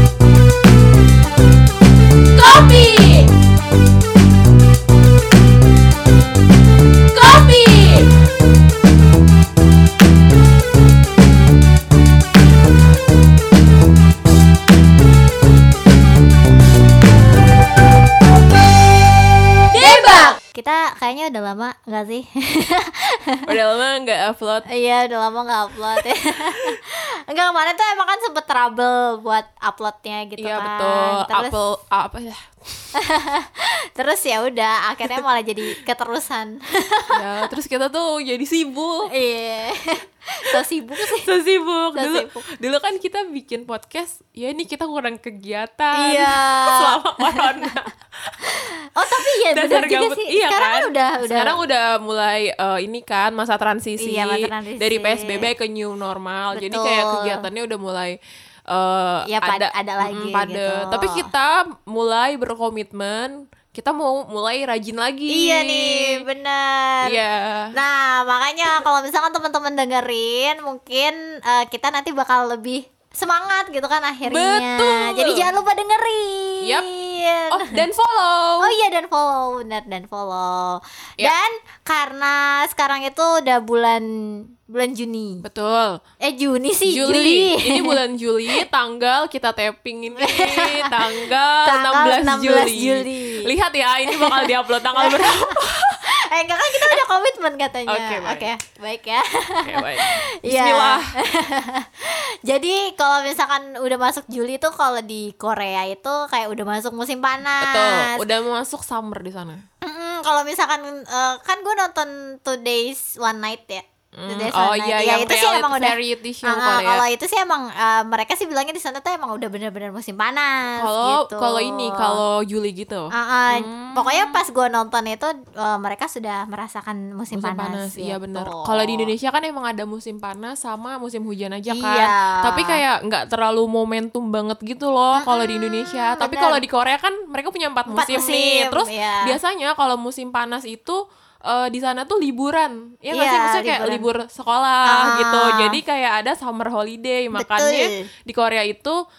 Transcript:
Kopi kayaknya udah lama nggak sih? Udah lama nggak upload Iya, udah lama nggak upload ya. Enggak kemarin tuh emang kan sempet trouble buat uploadnya gitu Iya kan. betul Terus, Apple apa ya terus ya udah akhirnya malah jadi keterusan. ya terus kita tuh jadi sibuk Iya. so sibuk sih. so sibuk So dulu sibuk. dulu kan kita bikin podcast ya ini kita kurang kegiatan Iya. selama corona Oh tapi ya benar juga gabut sih. iya Sekarang kan udah udah sekarang udah mulai eh, ini kan masa transisi, Iya, masa transisi. dari psbb ke new normal jadi Betul. kayak kegiatannya udah mulai eh, Ya, pad- ada ada lagi mm, padat. gitu. tapi kita mulai berkomitmen kita mau mulai rajin lagi Iya nih, bener. iya Nah, makanya kalau misalkan teman-teman dengerin, mungkin eh, kita nanti bakal lebih semangat gitu kan akhirnya. Betul. Jadi jangan lupa dengerin. Yap. oh dan follow Oh iya dan follow, benar dan follow. Ya. Dan karena sekarang itu udah bulan bulan Juni. betul Eh Juni sih, Juli. Juli. Ini bulan Juli, tanggal kita tapping ini tanggal, Tanggal 16, 16 Juli. Juli. Lihat ya, ini bakal diupload tanggal berapa? eh enggak kan kita udah komitmen katanya. Oke, baik. baik ya. Oke, baik. Iya. Bismillah. Jadi kalau misalkan udah masuk Juli tuh kalau di Korea itu kayak udah masuk musim panas. Betul, udah masuk summer di sana. Mm-mm, kalau misalkan eh, kan gue nonton Two Days One Night ya. Days oh iya, Night. yang itu sih reality- emang udah variety show Ah, Korea. kalau itu sih emang eh, mereka sih bilangnya di sana tuh emang udah bener-bener musim panas. Kalau gitu. kalau ini kalau Juli gitu. Ah, ah, Hmm. pokoknya pas gue nonton itu eh, mereka sudah merasakan musim, musim panas. panas, iya gitu. benar. Kalau di Indonesia kan emang ada musim panas sama musim hujan aja kan. Iya. Tapi kayak nggak terlalu momentum banget gitu loh kalau di Indonesia. Tapi kalau di Korea kan mereka punya empat Empat musim, nih. musim, Terus iya. biasanya kalau musim panas itu eh, di sana tuh liburan. Ya nggak Iya, sih maksudnya kayak libur sekolah Ah. gitu. Jadi kayak ada summer holiday. Makanya di Korea itu